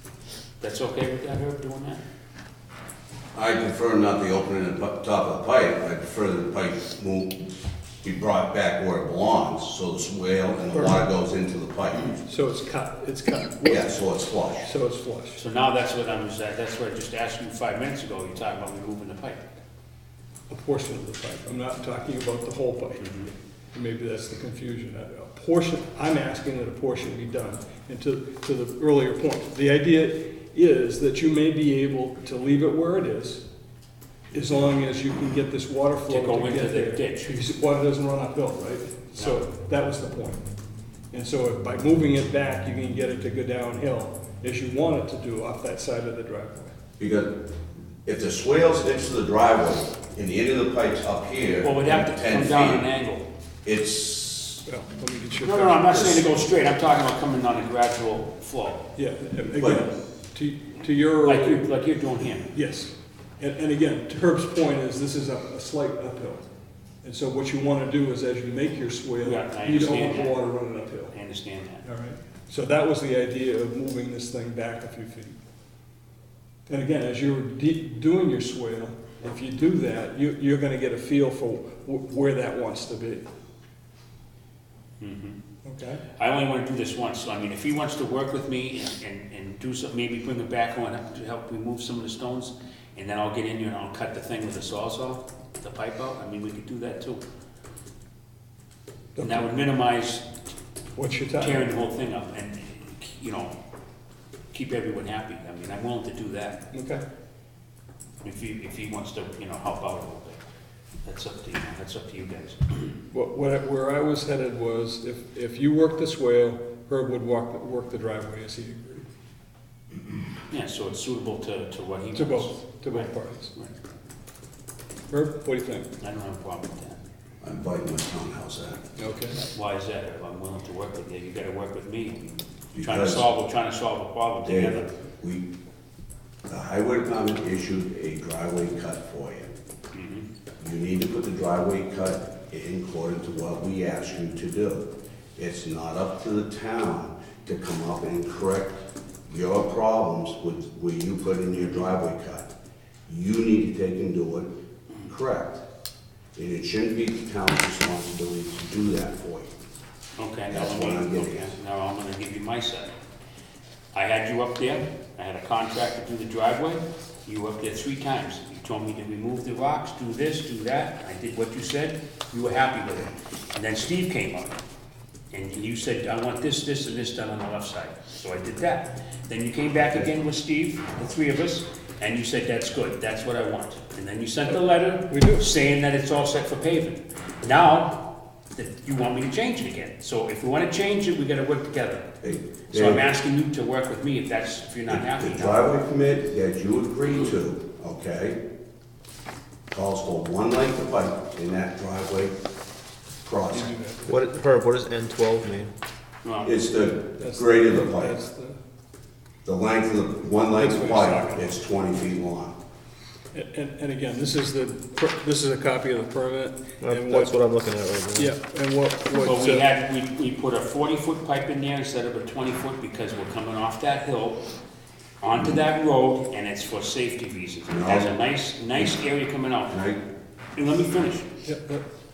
That's okay with that, Herb, doing that? I prefer not the opening at the pu- top of the pipe, I prefer the pipe will be brought back where it belongs, so the swale and the water goes into the pipe. So it's cut, it's cut, Yeah, so it's flush. so it's flush. So now that's what I was, at. that's what I just asked you five minutes ago, you're talking about removing the pipe. A portion of the pipe, I'm not talking about the whole pipe. Mm-hmm. Maybe that's the confusion. A a portion, I'm asking that a portion be done. And to, to the earlier point, the idea is that you may be able to leave it where it is as long as you can get this water flow To go to into get the there. ditch. Because water doesn't run uphill, right? So that was the point. And so by moving it back, you can get it to go downhill as you want it to do off that side of the driveway. Because if the swale's next to the driveway and the end of the pipe's up here. Well, we'd have to ten come down feet, an angle. It's, Well, let me get your. No, no, no, I'm not saying to go straight, I'm talking about coming on a gradual flow, Yeah, again, But- to, to your, like you, like you're doing here. yes. And, and again, to Herb's point is this is a a slight uphill. And so what you want to do is as you make your swale, Yeah, I you don't want understand the that. water running uphill. I understand that. All right? So that was the idea of moving this thing back a few feet. And again, as you're de- doing your swale, if you do that, you, you're going to get a feel for wh- where that wants to be. Mm-hmm. Okay? I only wanna do this once, so I mean, if he wants to work with me and, and, and do some, maybe bring a backhoe and help- to help remove some of the stones, and then I'll get in here and I'll cut the thing with the sawzall, the pipe out, I mean, we could do that too. And that would minimize What's your time? tearing the whole thing up and, you know, keep everyone happy. I mean, I'm willing to do that Okay. if he, if he wants to, you know, help out a little bit. That's up to you, that's up to you guys. What, what, I- where I was headed was, if, if you worked this swale, Herb would walk, work the driveway as he agreed. Yeah, so it's suitable to, to what he wants. To both, to both parties. Right. Herb, what do you think? I don't have a problem with that. I'm biting my tongue, how's that? Okay. Why is that? If I'm willing to work with you, you gotta work with me. I mean, Trying to Because- solve, we're trying to solve a problem David, together. we, the highway department issued a driveway cut for you. Mhm. You need to put the driveway cut in according to what we ask you to do. It's not up to the town to come up and correct your problems with where you put in your driveway cut. You need to take and do it correct. And it shouldn't be the town's responsibility to do that for you. Okay, now That's let what I'm me, getting okay, now I'm gonna give you my side. I had you up there, I had a contractor do the driveway, you were up there three times. You told me to remove the rocks, do this, do that, I did what you said, you were happy with it. And then Steve came up, and you said, I want this, this, and this done on the left side, so I did that. Then you came back again with Steve, the three of us, and you said, that's good, that's what I want. And then you sent the letter. We do. Saying that it's all set for paving. Now, that you want me to change it again, so if we wanna change it, we gotta work together. Hey, So I'm Dave. asking you to work with me if that's, if you're not happy. The driveway permit that you agreed to, okay, calls for one length of pipe in that driveway crossing. What, Herb, what does N12 mean? Well, It's the grade of the pipe, That's the- the length of, the one length of That's what he's pipe, talking it's twenty feet long. And, and again, this is the, per- this is a copy of the permit. and That's what I'm looking at right now. Yeah, and what, But what, we uh, had, we, we put a forty-foot pipe in there instead of a twenty-foot because we're coming off that hill onto that road and it's for safety reasons. It has a nice, nice area coming out. Right, And let me finish. yeah, but